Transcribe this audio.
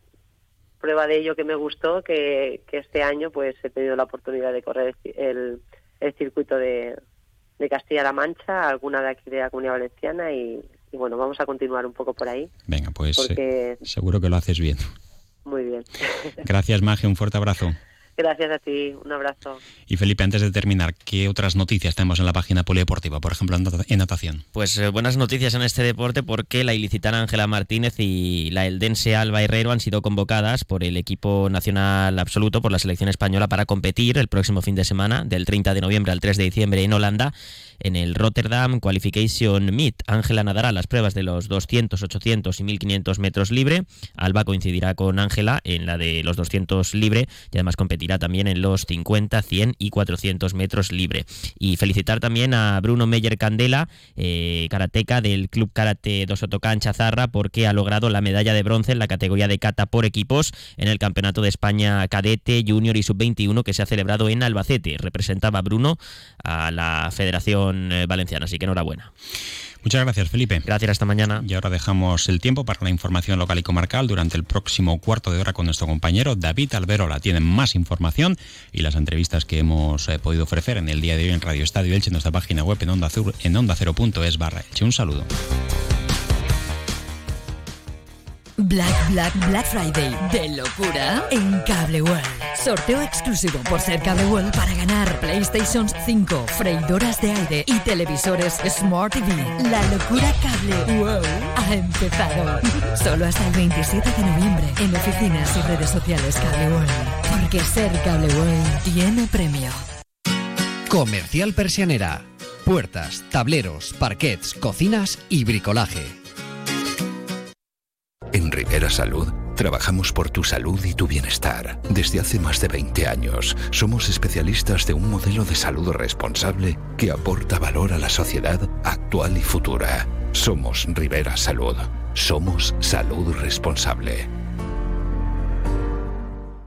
prueba de ello que me gustó, que, este año pues he tenido la oportunidad de correr el, el circuito de, de Castilla-La Mancha, alguna de aquí de la Comunidad Valenciana y, bueno, vamos a continuar un poco por ahí. Venga, pues seguro que lo haces bien. Muy bien. Gracias, Magia, un fuerte abrazo. Gracias a ti, un abrazo. Y Felipe, antes de terminar, ¿qué otras noticias tenemos en la página polideportiva, por ejemplo, en natación? Pues eh, buenas noticias en este deporte porque la ilicitana Ángela Martínez y la eldense Alba Herrero han sido convocadas por el equipo nacional absoluto, por la selección española, para competir el próximo fin de semana, del 30 de noviembre al 3 de diciembre en Holanda, en el Rotterdam Qualification Meet. Ángela nadará las pruebas de los 200, 800 y 1500 metros libre. Alba coincidirá con Ángela en la de los 200 libre y además competirá también en los 50, 100 y 400 metros libre. Y felicitar también a Bruno Meyer Candela, eh, karateca del Club Karate Dos Otocan Chazarra, porque ha logrado la medalla de bronce en la categoría de kata por equipos en el Campeonato de España Cadete, Junior y Sub-21 que se ha celebrado en Albacete. Representaba Bruno a la Federación eh, valenciana. Así que enhorabuena. Muchas gracias, Felipe. Gracias, hasta mañana. Y ahora dejamos el tiempo para la información local y comarcal durante el próximo cuarto de hora con nuestro compañero David Alberola. Tienen más información y las entrevistas que hemos eh, podido ofrecer en el día de hoy en Radio Estadio Elche, en nuestra página web en onda, en onda barra Elche. Un saludo. Black Black Black Friday de locura en Cable World. Sorteo exclusivo por ser Cable World para ganar PlayStation 5, freidoras de aire y televisores Smart TV. La locura Cable World ha empezado. Solo hasta el 27 de noviembre en oficinas y redes sociales Cable World. Porque ser Cable World tiene premio. Comercial Persianera. Puertas, tableros, parquets, cocinas y bricolaje Rivera Salud trabajamos por tu salud y tu bienestar. Desde hace más de 20 años somos especialistas de un modelo de salud responsable que aporta valor a la sociedad actual y futura. Somos Rivera Salud. Somos salud responsable.